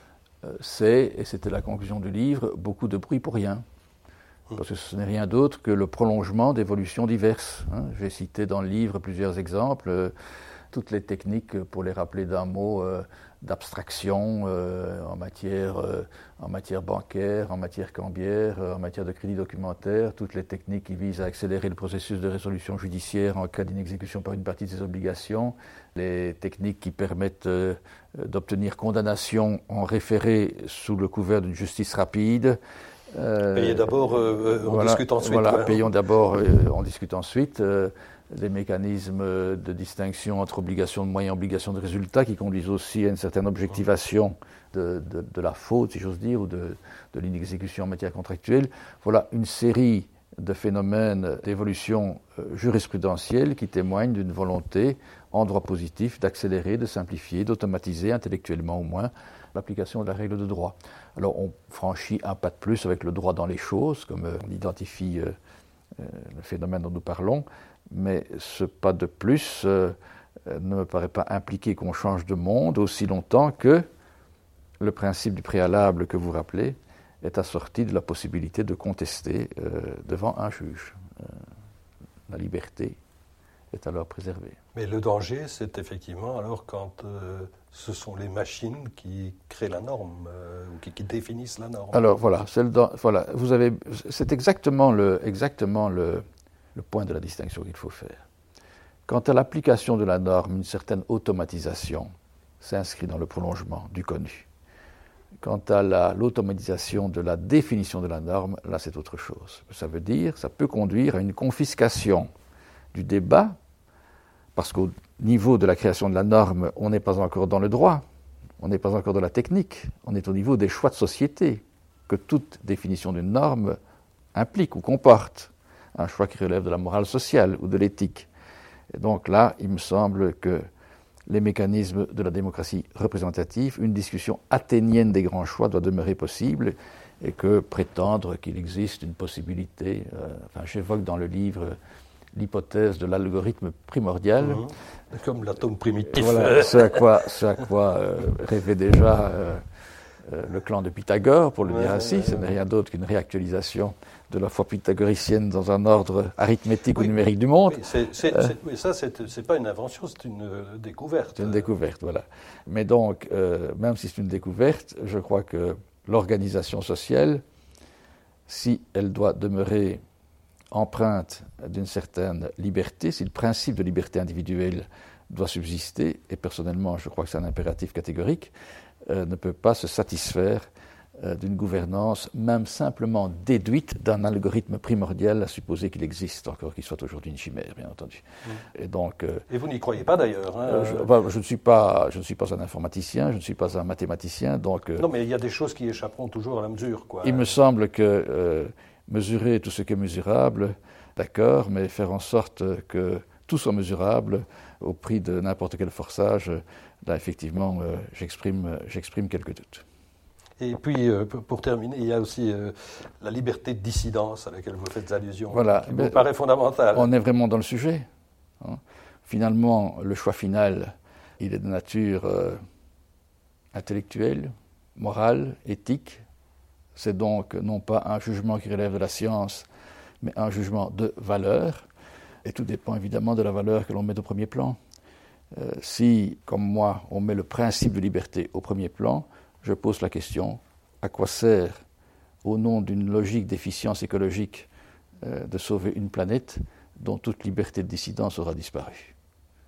c'est, et c'était la conclusion du livre, beaucoup de bruit pour rien parce que ce n'est rien d'autre que le prolongement d'évolutions diverses. Hein. J'ai cité dans le livre plusieurs exemples, euh, toutes les techniques, pour les rappeler d'un mot, euh, d'abstraction euh, en, matière, en matière bancaire, en matière cambiaire, en matière de crédit documentaire, toutes les techniques qui visent à accélérer le processus de résolution judiciaire en cas d'inexécution par une partie de ses obligations, les techniques qui permettent d'obtenir condamnation en référé sous le couvert d'une justice rapide, Payez d'abord, euh, on discute ensuite. Voilà, payons d'abord, euh, on discute ensuite. des mécanismes de distinction entre obligation de moyens et obligation de résultats qui conduisent aussi à une certaine objectivation de, la faute, si j'ose dire, ou de, de l'inexécution en matière contractuelle. Voilà une série de phénomènes d'évolution jurisprudentielle qui témoignent d'une volonté en droit positif d'accélérer, de simplifier, d'automatiser intellectuellement au moins l'application de la règle de droit. Alors on franchit un pas de plus avec le droit dans les choses, comme euh, on identifie euh, euh, le phénomène dont nous parlons, mais ce pas de plus ne me paraît pas impliquer qu'on change de monde aussi longtemps que le principe du préalable que vous rappelez est assorti de la possibilité de contester devant un juge. la liberté est alors préservée. Mais le danger, c'est effectivement alors quand ce sont les machines qui créent la norme euh, ou qui, définissent la norme. Alors voilà, voilà vous avez, c'est exactement, le, exactement le, le point de la distinction qu'il faut faire. Quant à l'application de la norme, une certaine automatisation s'inscrit dans le prolongement du connu. Quant à l'automatisation de la définition de la norme, là c'est autre chose. Ça veut dire, ça peut conduire à une confiscation du débat, parce qu'au niveau de la création de la norme, on n'est pas encore dans le droit. on n'est pas encore dans la technique, on est au niveau des choix de société que toute définition d'une norme implique ou comporte. Un choix qui relève de la morale sociale ou de l'éthique. Et donc là, il me semble que les mécanismes de la démocratie représentative, une discussion athénienne des grands choix doit demeurer possible et que prétendre qu'il existe une possibilité, euh, j'évoque dans le livre l'hypothèse de l'algorithme primordial. Mhm. Comme l'atome primitif. Voilà, ce à quoi, ce à quoi euh, rêvait déjà euh, le clan de Pythagore, pour le dire ainsi. ce n'est rien d'autre qu'une réactualisation de la foi pythagoricienne dans un ordre arithmétique ou numérique du monde. Oui, ça, c'est pas une invention, c'est une découverte. C'est une découverte, voilà. Mais donc, même si c'est une découverte, je crois que l'organisation sociale, si elle doit demeurer empreinte d'une certaine liberté, si le principe de liberté individuelle doit subsister, et personnellement je crois que c'est un impératif catégorique, euh, ne peut pas se satisfaire euh, d'une gouvernance, même simplement déduite d'un algorithme primordial, à supposer qu'il existe, encore qu'il soit aujourd'hui une chimère, bien entendu. Mm. Et, donc, euh, Et vous n'y croyez pas d'ailleurs hein, euh, je, ne suis pas, je ne suis pas un informaticien, je ne suis pas un mathématicien, donc... non, mais il y a des choses qui échapperont toujours à la mesure, quoi. Il me semble que mesurer tout ce qui est mesurable, d'accord, mais faire en sorte que tout soit mesurable au prix de n'importe quel forçage, là, effectivement, j'exprime quelques doutes. Et puis, euh, pour terminer, il y a aussi euh, la liberté de dissidence à laquelle vous faites allusion, voilà. qui me paraît fondamentale. On est vraiment dans le sujet. Hein. Finalement, le choix final, il est de nature euh, intellectuelle, morale, éthique. C'est donc non pas un jugement qui relève de la science, mais un jugement de valeur. Et tout dépend évidemment de la valeur que l'on met au premier plan. si, comme moi, on met le principe de liberté au premier plan, je pose la question, à quoi sert, au nom d'une logique d'efficience écologique, euh, de sauver une planète dont toute liberté de dissidence aura disparu?